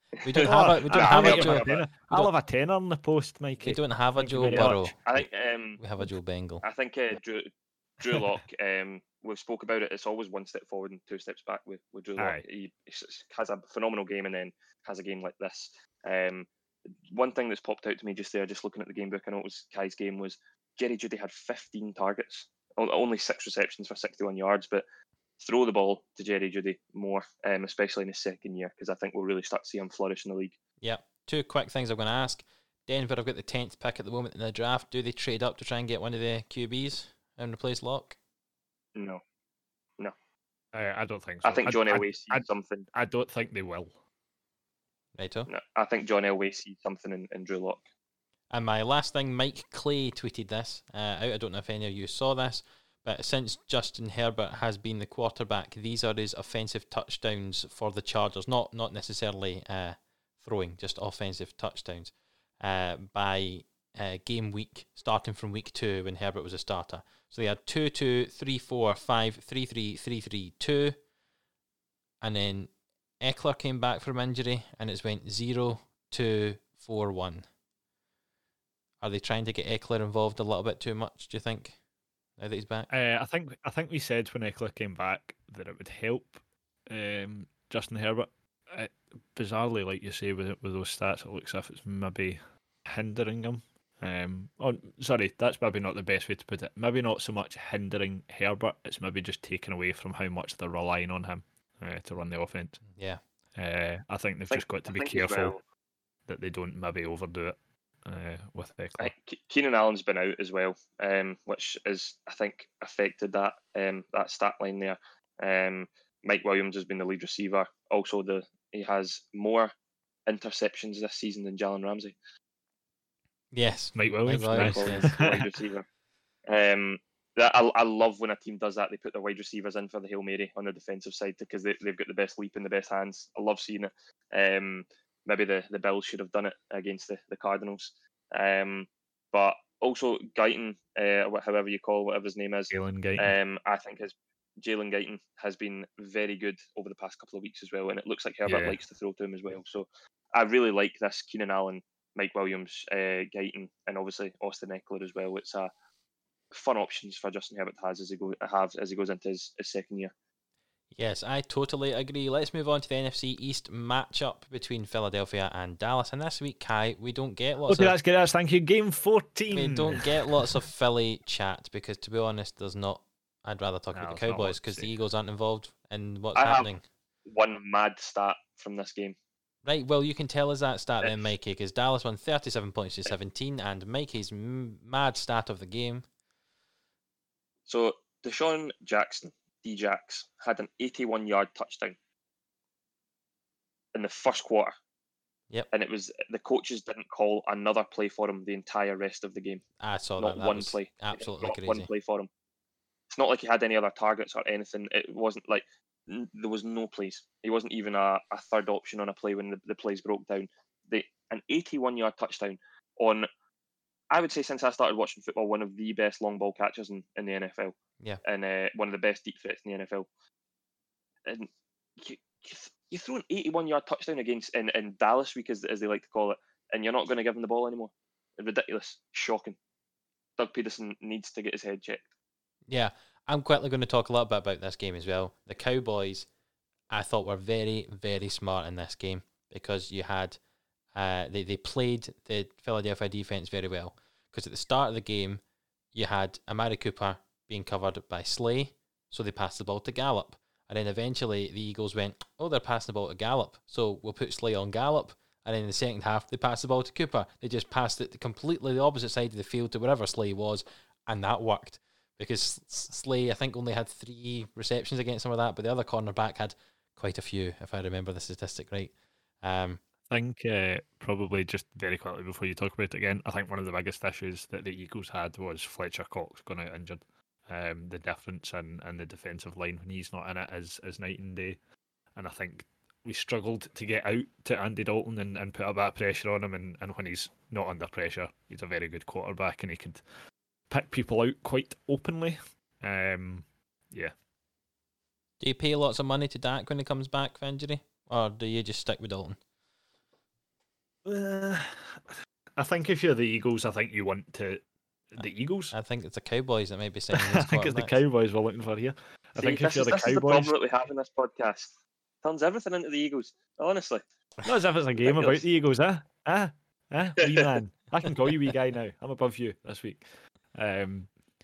we don't have a we don't I- have I a mean, Joe. but- I'll have a tenner on the post, Mikey. We don't have a Thank Joe Burrow. much. I think um, We have a Joe Bengal. I think uh, Drew Drew Lock. Um, we've spoke about it. It's always one step forward and two steps back with, with Drew Lock. He, he has a phenomenal game and then has a game like this. Um, one thing that's popped out to me just there, just looking at the game book, I know it was Kai's game, was Jerry Jeudy had 15 targets, only six receptions for 61 yards, but throw the ball to Jerry Jeudy more, um, especially in his second year, because I think we'll really start to see him flourish in the league. Yeah, Two quick things I'm going to ask. Denver I've got the tenth pick at the moment in the draft. Do they trade up to try and get one of the QBs and replace Lock? No, Uh, I don't think so. I think John I, Elway sees I- something. I don't think they will. Righto. No, I think John Elway sees something in, in Drew Lock. And my last thing, Mike Clay tweeted this uh, out. I don't know if any of you saw this, but since Justin Herbert has been the quarterback, these are his offensive touchdowns for the Chargers. Not not necessarily uh, throwing, just offensive touchdowns uh, by uh, game week, starting from week two when Herbert was a starter. So they had 2 2, 3 4, 5, 3 3, 3 3, 2. And then Ekeler came back from injury and it's went 0 2 4 1. Are they trying to get Ekeler involved a little bit too much, do you think? Now that he's back? Uh, I think I think we said when Ekeler came back that it would help um, Justin Herbert. Uh, bizarrely, like you say, with with those stats, it looks as if it's maybe hindering him. Um, oh, sorry, that's maybe not the best way to put it. Maybe not so much hindering Herbert; it's maybe just taking away from how much they're relying on him uh, to run the offense. Yeah. Uh, I think they've think- just got to I be careful well- that they don't maybe overdo it uh, with Ekeler. I Keenan Allen's been out as well, um, which is I think affected that um, that stat line there. Um, Mike Williams has been the lead receiver. Also, the he has more interceptions this season than Jalen Ramsey, Yes. Mike Williams, Williams, nice. wide receiver. Um, that, I, I love when a team does that. They put their wide receivers in for the hail mary on the defensive side because they, they've got the best leap and the best hands. I love seeing it. Um, maybe the, the Bills should have done it against the, the Cardinals. Um, but also Guyton, uh, however you call whatever his name is, Jalen Guyton. um, I think his Jalen Guyton has been very good over the past couple of weeks as well, and it looks like Herbert Yeah. likes to throw to him as well. So I really like this Keenan Allen, Mike Williams, uh, Guyton, and obviously Austin Ekeler as well. It's a fun options for Justin Herbert has as he go have as he goes into his, his second year. Yes, I totally agree. Let's move on to the NFC East matchup between Philadelphia and Dallas. And this week, Kai, we don't get lots Okay, of that's good. That's thank you. Game fourteen. we don't get lots of Philly chat because, to be honest, there's not. I'd rather talk No, about the Cowboys because the. Eagles aren't involved in what's I have- happening. One mad stat from this game. Right, well, you can tell us that stat then. Mikey, because Dallas won 37 points to 17, and Mikey's m- mad stat of the game. So DeSean Jackson, D-Jax, had an 81 yard touchdown in the first quarter. Yep. And it was the coaches didn't call another play for him the entire rest of the game. I saw not that. That one play. absolutely not crazy. one play for him. It's not like he had any other targets or anything. It wasn't like there was no plays. He wasn't even a, a third option on a play when the, the plays broke down. They an 81 yard touchdown on I would say since I started watching football, one of the best long ball catchers in, in the NFL. Yeah. And uh, one of the best deep threats in the NFL. And you, you, th- you throw an 81 yard touchdown against in, in Dallas week, as, as they like to call it, and you're not going to give him the ball anymore. Ridiculous. Shocking. Doug Pederson needs to get his head checked. Yeah, I'm quickly going to talk a little bit about this game as well. The Cowboys, I thought were very, very smart in this game because you had, uh, they they played the Philadelphia defense very well. Because at the start of the game, you had Amari Cooper being covered by Slay, so they passed the ball to Gallup. And then eventually the Eagles went, oh, they're passing the ball to Gallup, so we'll put Slay on Gallup. And then in the second half, they passed the ball to Cooper. They just passed it completely the opposite side of the field to wherever Slay was, and that worked because Slay, I think, only had three receptions against some of that, but the other cornerback had quite a few, if I remember the statistic right. Um, I think uh, probably just very quickly before you talk about it again, I think one of the biggest issues that the Eagles had was Fletcher Cox going out injured. Um, the difference in, in the defensive line when he's not in it is, is night and day. And I think we struggled to get out to Andy Dalton and, and put a bit of pressure on him. And, and when he's not under pressure, he's a very good quarterback and he could pick people out quite openly. Um, yeah. Do you pay lots of money to Dak when he comes back for injury? Or do you just stick with Dalton? Uh, I think if you're the Eagles, I think you want to the Eagles. I think it's the Cowboys that may be saying. This. I think it's the Cowboys we're looking for here. I See, think if you're is, the this is the Cowboys, problem that we have in this podcast. Turns everything into the Eagles. Honestly, not as if it's a game about the Eagles, eh? Ah, ah, wee man. I can call you wee guy now. I'm above you this week. Um,